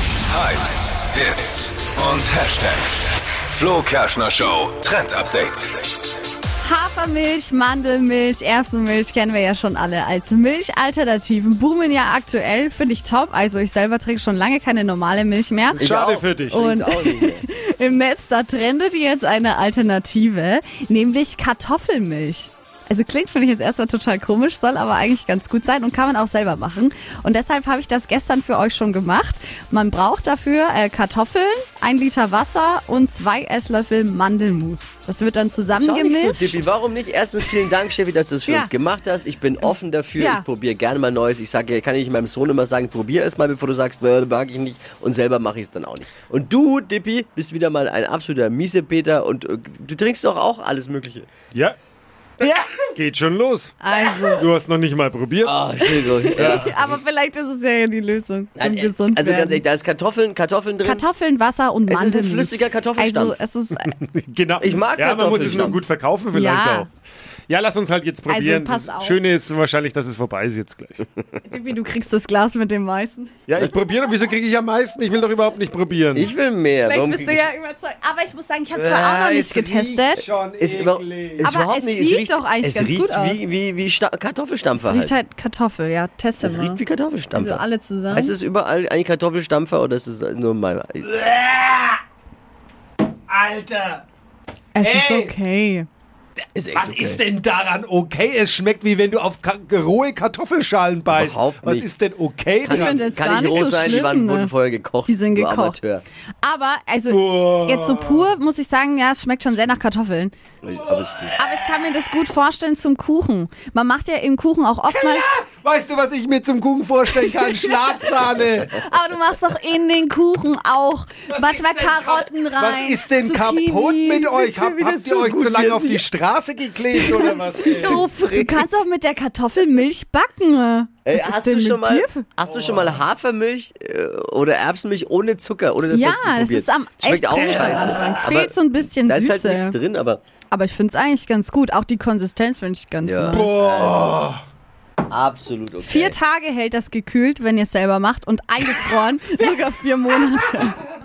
Hypes, Hits und Hashtags. Flo Kerschner Show Trend Update. Hafermilch, Mandelmilch, Erbsenmilch kennen wir ja schon alle als Milchalternativen. Boomen ja aktuell, finde ich top. Also ich selber trinke schon lange keine normale Milch mehr. Ich Schade auch. für dich. Oh. Trink's Und- auch nicht mehr. Im Netz, da trendet jetzt eine Alternative, nämlich Kartoffelmilch. Also klingt, finde ich jetzt erstmal total komisch, soll aber eigentlich ganz gut sein und kann man auch selber machen. Und deshalb habe ich das gestern für euch schon gemacht. Man braucht dafür äh, Kartoffeln, ein Liter Wasser und zwei Esslöffel Mandelmus. Das wird dann Schau nicht so, zusammengemischt. Tippi. Warum nicht? Erstens vielen Dank, Steffi, dass du es für Ja. uns gemacht hast. Ich bin offen dafür. Ja. Ich probiere gerne mal Neues. Ich sage, kann ich meinem Sohn immer sagen, probier es mal, bevor du sagst, "Nö, mag ich nicht. Und selber mache ich es dann auch nicht. Und du, Dippi, bist wieder mal ein absoluter Miesepeter und äh, du trinkst doch auch alles Mögliche. Ja, ja, geht schon los. also. Du hast noch nicht mal probiert. Ah, Oh, Entschuldigung. ja. Aber vielleicht ist es ja die Lösung zum Nein, äh, gesund also ganz werden. ehrlich, da ist Kartoffeln, Kartoffeln drin. Kartoffeln, Wasser und Es ist ein Mandelmus. flüssiger Kartoffelstampf. Also es ist Genau. Ich mag Ja, man muss es nur Kartoffelstampf. gut verkaufen vielleicht Ja. auch. Ja, lass uns halt jetzt Also probieren. pass auf. Das Schöne ist wahrscheinlich, dass es vorbei ist jetzt gleich. Tippi, du kriegst das Glas mit dem meisten. Ja, ich probiere. Wieso kriege ich am meisten? Ich will doch überhaupt nicht probieren. Ich will mehr. Hm. Vielleicht Warum bist du krieg ich- ja überzeugt. Aber ich muss sagen, ich habe es vorher auch noch nicht getestet. Schon Ist über, ist Aber überhaupt es nicht, sieht riecht, doch eigentlich es ganz riecht gut aus. wie, wie, wie Sta Kartoffelstampfer. Es riecht Halt. halt Kartoffel, ja. Teste Es mal. riecht wie Kartoffelstampfer. Also alle zusammen. Es ist überall ein Kartoffelstampfer oder es ist nur mein. Alter, es ist Ey! okay. Ist echt was okay. ist denn daran okay? Es schmeckt wie wenn du auf ka- rohe Kartoffelschalen beißt. Überhaupt Was nicht. ist denn okay Kann, dran? find's jetzt kann gar ich nicht groß so sein, die schlimm, waren ne? wurden vorher gekocht. Die sind du gekocht. Amateur. Aber, also, Boah. jetzt so pur muss ich sagen, ja, es schmeckt schon sehr nach Kartoffeln. Aber ist gut. Aber ich kann mir das gut vorstellen zum Kuchen. Man macht ja im Kuchen auch oft mal. Ah, Weißt du, was ich mir zum Kuchen vorstellen kann? Schlagsahne. Aber du machst doch in den Kuchen auch manchmal Karotten rein. Was ist denn Zucchini. kaputt mit euch? Schon Hab, wieder habt zu ihr euch gut, zu wie lange auf es die hier- Straße geklebt oder was? ey? Du kannst auch mit der Kartoffel Milch backen. Ey, Was ist hast, denn du mit schon mal, dir? hast du schon mal Hafermilch äh, oder Erbsenmilch ohne Zucker? Ohne das Ja, letzte das probiert? ist am Schmeckt auch krass. scheiße. Fehlt so ein bisschen Da ist Süße. halt nichts drin, aber, Aber ich finde es eigentlich ganz gut. Auch die Konsistenz finde ich ganz Ja. nice. Boah. absolut okay. Vier Tage hält das gekühlt, wenn ihr es selber macht und eingefroren sogar vier Monate.